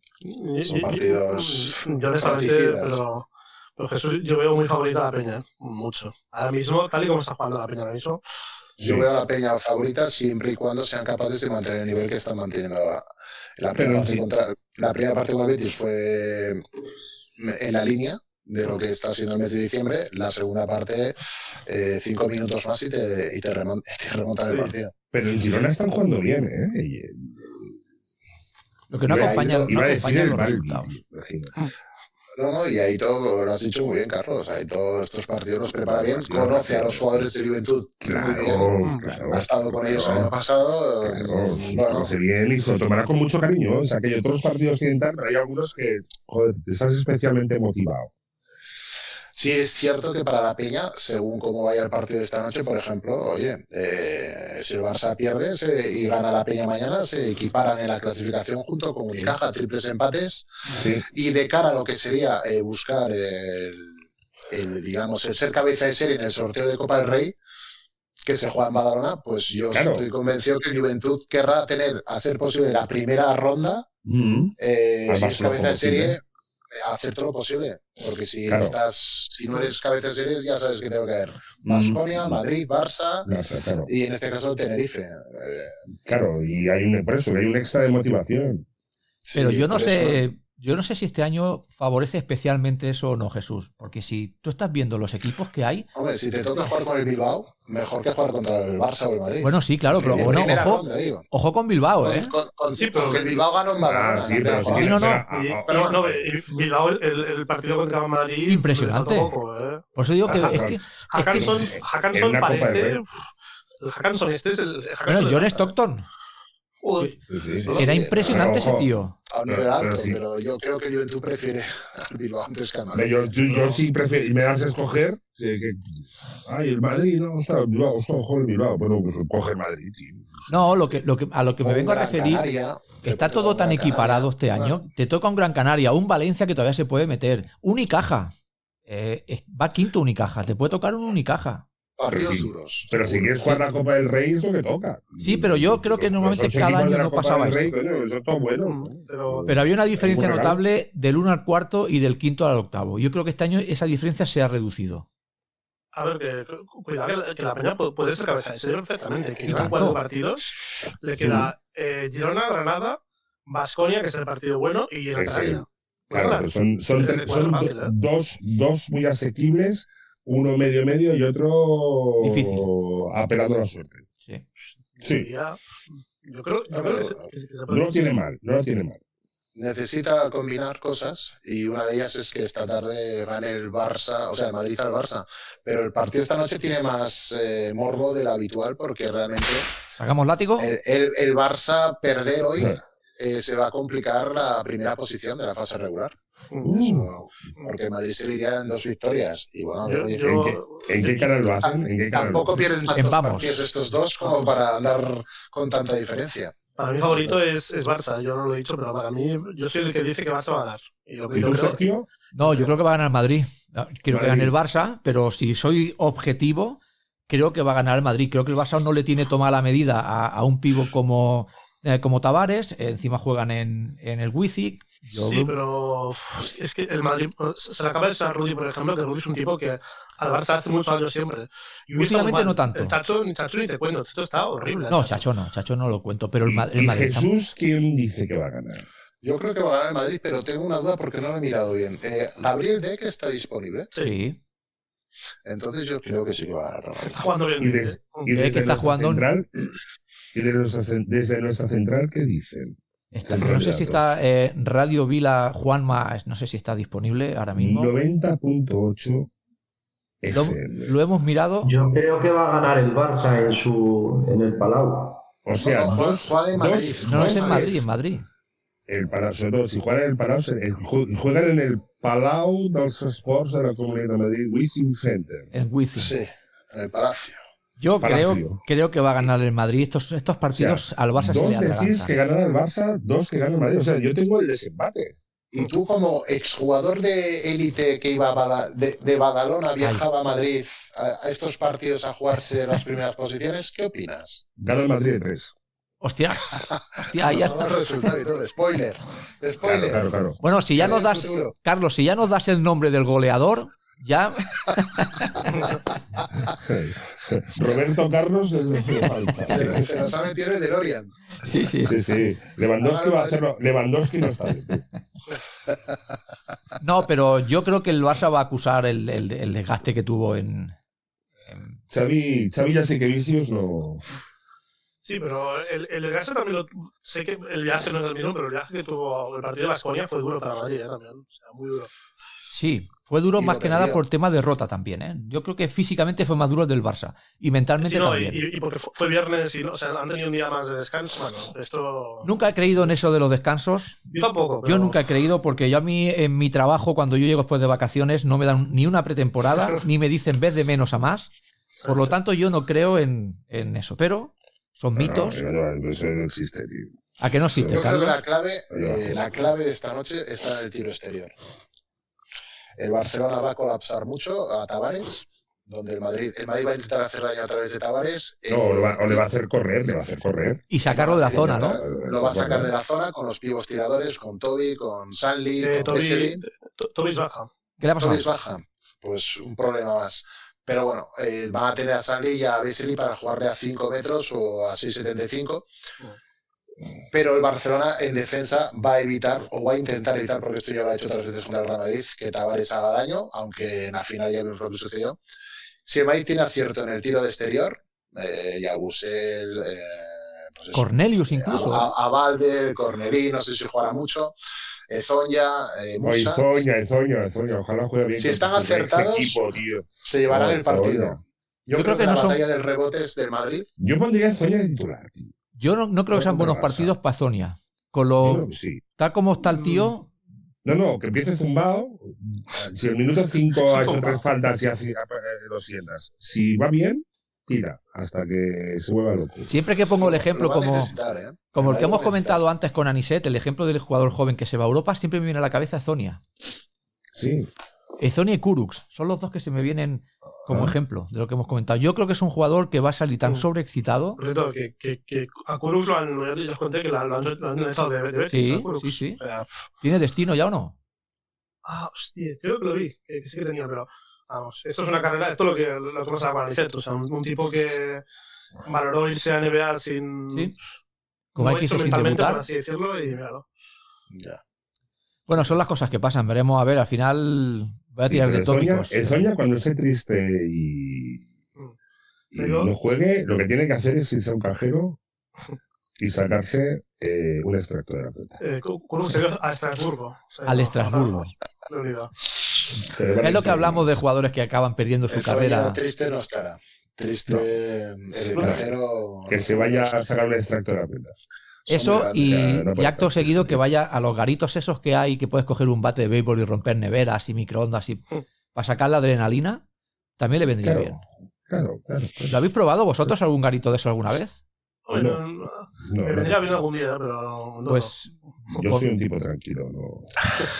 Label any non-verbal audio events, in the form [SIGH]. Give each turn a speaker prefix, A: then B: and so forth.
A: Y-
B: Son
A: y- y-
B: partidos
A: Yo honestamente,
B: fratricidas.
A: pero, pero Jesús, yo veo muy favorita a la Peña, ¿eh? mucho. Ahora mismo, tal y como está jugando la Peña ahora mismo,
B: Yo
C: Sí.
B: veo a la peña favorita siempre y cuando sean capaces de mantener el nivel que están manteniendo. ahora. La
C: Pero
B: primera, parte
C: sí.
B: contra- la primera parte con el Betis fue en la línea de lo que está haciendo el mes de diciembre. La segunda parte, eh, cinco minutos más y te, y te, remon- [LAUGHS] te remontan el
A: Sí.
B: partido.
C: Pero en Girona están jugando bien, ¿eh? Y, eh,
D: Lo que no
B: Iba-
D: acompaña,
B: iba-
D: no
C: iba a decir
D: acompaña
C: el
D: los
C: Valdi,
D: resultados.
C: imagino.
B: Ah, No, no, y ahí todo lo has dicho muy bien, Carlos. Ahí todos estos partidos los prepara bien. Conoce a los jugadores de Juventud. muy bien.
C: Claro, claro.
B: Ha estado con ellos el año
C: claro,
B: pasado.
C: claro, sí,
B: Bueno,
C: conoce bien y se lo tomará con mucho cariño. O sea, que yo todos los partidos tienen tal, pero hay algunos que, joder, estás especialmente motivado.
B: Sí, es cierto que para la Peña, según cómo vaya el partido de esta noche, por ejemplo, oye, eh, si el Barça pierde se- y gana la Peña mañana, se equiparan en la clasificación junto con Unicaja, triples empates.
C: Sí,
B: Y de cara a lo que sería eh, buscar el, el, digamos, el ser cabeza de serie en el sorteo de Copa del Rey, que se juega en Badalona, pues yo
C: Claro.
B: estoy convencido que Juventud querrá tener, a ser posible, la primera ronda
C: Mm,
B: eh,
C: Al
B: si
C: más
B: es
C: flojo
B: cabeza de
C: posible.
B: serie, eh, hacer todo lo posible. Porque si
C: Claro.
B: estás, si no eres cabeza de serie, ya sabes que te va a caer.
C: mm.
B: Basconia, Madrid, Barça
C: No sé, claro.
B: y en este caso Tenerife. Eh,
C: Claro, y hay un por eso, hay un extra de motivación.
D: Pero
B: sí,
D: yo no
B: por eso-
D: sé, yo no sé si este año favorece especialmente eso o no, Jesús. Porque si tú estás viendo los equipos que hay,
B: Hombre, si te toca jugar con el Bilbao, mejor que jugar contra el Barça o el Madrid.
D: bueno, sí, claro, pero
C: Sí,
B: en
D: bueno,
B: primera
D: ojo,
B: ronda, digo.
D: ojo con Bilbao,
B: Con-
D: ¿eh?
B: con- con-
A: Sí, pero-
B: porque el Bilbao ganó en Badalona.
C: Ah, sí,
B: en
C: pero
B: la
C: es
B: primera
C: que.
D: no, no.
C: espera,
A: y-
C: ah, ah,
A: pero no, eh, y Bilbao, el, el partido contra Madrid.
D: Impresionante.
A: le faltó poco, ¿eh?
D: Por eso digo que
A: Ajá,
D: es
C: claro.
D: que,
A: Hackanson,
C: Es que-
A: Hackanson
C: en una Copa del
A: parece.
C: Rey.
A: uf, el Hackanson, este es el. el Hackanson
D: bueno,
A: de-
D: John Stockton
A: Joder,
C: sí, sí, sí.
B: Sí,
D: era
B: sí,
D: impresionante
C: pero
D: ese
C: ojo.
D: tío.
B: A un
C: Pero-
B: nivel alto,
C: pero
B: pero,
C: sí.
B: yo creo que Juventud prefiere [LAUGHS] al Bilbao antes que a Madrid.
C: Yo, yo, yo sí prefiero, y me das a escoger. eh, que, ay, el Madrid, no, ostras, el Bilbao, ostras, ojo, el Bilbao. Bueno, pues coge el Madrid, tío.
D: No, lo que, lo que, a lo que me
B: O un
D: vengo a
B: Gran
D: referir,
B: Canaria, que
D: está
B: te
D: todo
B: toca un
D: tan
B: Gran
D: equiparado este
B: Canaria.
D: año. Te toca un Gran Canaria, un Valencia que todavía se puede meter, Unicaja. Eh, es- va quinto Unicaja, te puede tocar un Unicaja.
B: Partidos
C: Pero sí.
B: duros.
C: Pero si quieres jugar la Copa del Rey, es lo que toca.
D: Sí, pero yo creo que
C: Los- los
D: normalmente
C: ocho
D: cada
C: equipos
D: año
C: de la
D: no
C: Copa
D: pasaba
C: del Rey, coño, eso es todo bueno.
A: pero.
D: Pero había una diferencia
C: Ningún regalo.
D: notable del 1 al cuarto y del quinto al octavo. Yo creo que este año esa diferencia se ha reducido.
A: A ver, que, cu- cuidado, que, la- que la Peña pu- puede ser cabeza de serie perfectamente. Que
D: Y
A: llevan
D: tanto.
A: cuatro partidos, le queda eh, Girona, Granada, Vasconia, que es el partido bueno, y el
C: Ese,
A: Canaria.
C: Claro, pues, pero son, son,
A: Tres de
C: tres-
A: cuatro
C: son
A: fácil, ¿eh?
C: dos, dos muy asequibles, uno medio medio y otro
D: Difícil.
C: apelando a la suerte.
D: Sí.
C: Sí.
A: Ya- yo creo, yo
B: No,
A: creo
B: pero-
A: que, se, que se- que se
C: No
A: puede-
C: lo tiene mal, no lo tiene mal.
B: necesita combinar cosas y una de ellas es que esta tarde gane el Barça, o sea, el Madrid al Barça. Pero el partido esta noche tiene más eh, morbo del habitual porque realmente
D: ¿Sacamos látigo?
B: el, el- el Barça perder hoy
C: Claro.
B: eh, se va a complicar la primera posición de la fase regular.
A: Mm.
B: Eso, porque Madrid se le iría en dos victorias y bueno,
A: Yo-
B: oye,
A: yo-
C: ¿En qué canal lo hacen? ¿En qué canal lo
B: tampoco
C: hacen?
B: pierden tantos
D: Vamos.
B: partidos estos dos como para andar con tanta diferencia.
A: Para mí favorito es, es Barça, yo no lo he dicho, pero para mí, yo soy el que dice que Barça va a ganar. Y lo que
C: ¿Y
A: yo
C: tú,
A: creo,
C: Sergio?
D: No, yo creo que va a ganar Madrid. Quiero que
C: Madrid.
D: gane el Barça, pero si soy objetivo, creo que va a ganar el Madrid. Creo que el Barça no le tiene tomada la medida a, a un pivo como, eh, como Tavares. Encima juegan en, en el Wizik. Yo
A: sí,
D: veo-
A: pero uf, es que el Madrid se se le acaba de ser a Rudy, por ejemplo, que Rudy es un tipo que al Barça hace muchos años siempre. Y hoy está
D: Últimamente
A: muy mal.
D: no tanto.
A: El Chacho, ni Chacho ni te cuento, esto está horrible.
D: No, Chacho no, Chacho no lo cuento, pero el, Ma- el
C: ¿Y
D: Madrid. está-
C: Jesús quién dice que va a ganar?
B: Yo creo que va a ganar el Madrid, pero tengo una duda porque no lo he mirado bien. Eh, Gabriel Deck está disponible,
D: Sí.
B: entonces yo creo que sí que va a ganar el Madrid.
A: Está jugando bien. Mm,
C: Y des- Y
D: Ve que está
C: nuestra
D: jugando-
C: central- y desde nuestra, cen- desde nuestra central, ¿qué dicen?
D: Está- no sé si está eh, Radio Vila Juanma, no sé si está disponible ahora mismo.
C: 90.8
D: Lo,
C: FM.
D: lo hemos mirado.
E: Yo creo que va a ganar el Barça en su en el Palau.
C: O sea,
B: No, no,
C: dos,
B: juega en Madrid.
C: dos-
D: No, no es
C: dos
D: en Madrid, en Madrid.
C: el Palau, sobre todo, si juegan en el Palau, se- el ju- juegan en el Palau dels Esports de la Comunidad de Madrid, Wizzing Center.
D: En Wizzing.
B: Sí, en el Palacio.
D: Yo
C: Palacio.
D: creo, creo que va a ganar el Madrid. Estos, estos partidos al Barça se
C: dos
D: le
C: decís
D: atragantan.
C: que ganará el Barça, dos que gana el Madrid. O sea, yo tengo el desempate.
B: Y tú, como exjugador de élite que iba a Bada- de, de Badalona, viajaba a Madrid a, a estos partidos a jugarse las primeras posiciones, ¿qué opinas?
C: Gana el Madrid de tres.
D: Hostia, hostia, ya-
B: No, no, resultado y todo. Spoiler.
C: Claro,
B: Spoiler.
C: claro, claro.
D: Bueno, si ya nos das,
B: Seguro.
D: Carlos, si ya nos das el nombre del goleador, ya
C: [LAUGHS] Roberto Carlos es de
B: Se,
C: falta.
B: nos- se nos ha metido el DeLorean.
D: [LAUGHS] sí, sí.
C: Sí, sí. Lewandowski va a hacerlo. Lewandowski no está bien.
D: No, pero yo creo que el Barça va a acusar el, el- el desgaste que tuvo en. en-
C: Xavi, Xavi ya sé que Vicios no.
A: Sí, pero el, el desgaste también lo. Sé que el viaje no es el mismo, pero el viaje que tuvo el partido de Vasconia fue duro para Madrid, ¿eh? también. O sea, muy duro.
D: Sí, fue duro
B: Y
D: más
B: lo
D: que nada
B: perdió.
D: por tema de rota también. ¿eh? Yo creo que físicamente fue más duro el del Barça y mentalmente
A: Sí, no, y,
D: también.
A: y- y porque fu- fue viernes y no, o sea, han tenido un día más de descanso. Bueno, esto.
D: Nunca he creído en eso de los descansos.
A: Yo tampoco.
D: Yo
A: pero-
D: nunca he creído porque yo a mí en mi trabajo cuando yo llego después de vacaciones no me dan ni una pretemporada ni me dicen ves de menos a más. Por lo tanto yo no creo en, en eso, pero son mitos.
C: No, no, no, eso no existe, tío.
D: ¿A que no existe,
B: Entonces
D: Carlos?
B: la clave, eh, la clave de esta noche está en el tiro exterior. El Barcelona va a colapsar mucho a Tavares, donde el Madrid, el Madrid va a intentar hacer daño a través de Tavares. eh,
C: No, o, le va, o le va a hacer correr, le va a hacer correr.
D: Y sacarlo de la zona, ¿no?
B: Lo va a sacar de la zona con los pibos tiradores, con Toby, con Sanli,
A: Eh,
B: con Vesely.
A: Toby, To- Toby es baja.
D: ¿Qué le ha pasado?
B: Toby es baja. Pues un problema más. Pero bueno, eh, van a tener a Sanli y a Vesely para jugarle a 5 metros o a 6,75. Pero el Barcelona en defensa va a evitar o va a intentar evitar, porque esto ya lo ha hecho otras veces contra el Real Madrid, que Tavares haga daño, aunque en la final ya vimos lo que sucedió. Si el Madrid tiene acierto en el tiro de exterior, eh, Yabusel, eh, pues eso,
D: Cornelius incluso. ¿eh?
B: a, a- a Valder, Cornelí, no sé si jugará mucho, eh, Zonya, eh,
C: No,
B: Musa,
C: Izoña, Izoña, Izoña, ojalá juegue bien.
B: Si
C: con
B: están
C: su ex
B: acertados-
C: equipo, tío.
B: se llevarán
C: No,
B: el
C: Zonya.
B: partido. Yo, creo, que,
D: no
B: la
D: son-
B: batalla del rebote es del Madrid.
C: Yo pondría a Izoña de titular, tío.
D: Yo no, no creo que sean buenos partidos para Zonia. Con
C: Yo
D: lo
C: creo que sí.
D: tal como está el tío,
B: Mm.
C: No, no, que empiece zumbado. Si el minuto 5 ha hecho
A: Zumbado.
C: tres faltas y hace eh, 200. Si va bien, tira hasta que se vuelva loco.
D: siempre que pongo el
B: Lo-
D: ejemplo
B: lo va a
D: como,
B: necesitar, ¿eh?
D: como el
B: Lo
D: que
B: va a
D: hemos
B: necesitar.
D: comentado antes con Aniset, el ejemplo del jugador joven que se va a Europa, siempre me viene a la cabeza Zonia.
C: Sí.
D: Ezonia y Kurux son los dos que se me vienen como
C: Ah.
D: ejemplo de lo que hemos comentado. Yo creo que es un jugador que va a salir tan
A: Mm.
D: sobreexcitado.
A: Por cierto, que, que, que a Kurux lo han, lo- ya os conté que la- lo han, lo han echado de, de Betis.
D: Sí,
A: a Kurux.
D: sí, sí.
A: O sea, pf.
D: ¿Tiene destino ya o no?
A: ah, hostia, creo que lo vi, que, que sí que tenía, pero vamos, esto es una carrera, esto es lo que, lo que pasa con Aniceto, o sea, un, un tipo que valoró irse a NBA sin...
C: Mm.
D: Sí.
A: como
D: Como hay que irse sin debutar.
A: por así decirlo, y míralo.
B: Ya.
D: Bueno, son las cosas que pasan. Veremos, a ver, al final voy a tirar de
C: Ezoña,
D: tópicos.
C: Ezoña, cuando esté triste y, y
A: Pero-
C: no juegue, lo que tiene que hacer es irse a un cajero y sacarse eh, un extracto de la plata.
A: Eh, Ku- Kurux se dio a Estrasburgo. o sea,
D: Al
A: no,
D: Estrasburgo.
A: [LAUGHS] no, no, no, no.
C: Se le va a
D: Es lo que
C: ir-
D: hablamos de jugadores que acaban perdiendo su
B: Zonya
D: carrera.
B: Triste no estará. Triste eh,
C: No.
B: el
A: No.
B: viajero.
C: Que se vaya a sacar un extracto de la plata.
D: Eso
B: Son muy
D: y,
B: grandes.
C: ya, no
D: y
C: puede
D: acto
C: ser.
D: seguido que vaya a los garitos esos que hay que puedes coger un bate de béisbol y romper neveras y microondas y para sacar la adrenalina, también le vendría
C: Mm. Claro,
D: bien.
C: claro, claro. claro.
D: ¿Lo habéis probado vosotros algún garito de eso alguna vez?
A: Bueno,
C: No,
A: me
C: no,
A: vendría bien algún día, pero no.
D: Pues.
C: yo
D: por-
C: soy un tipo tranquilo. No.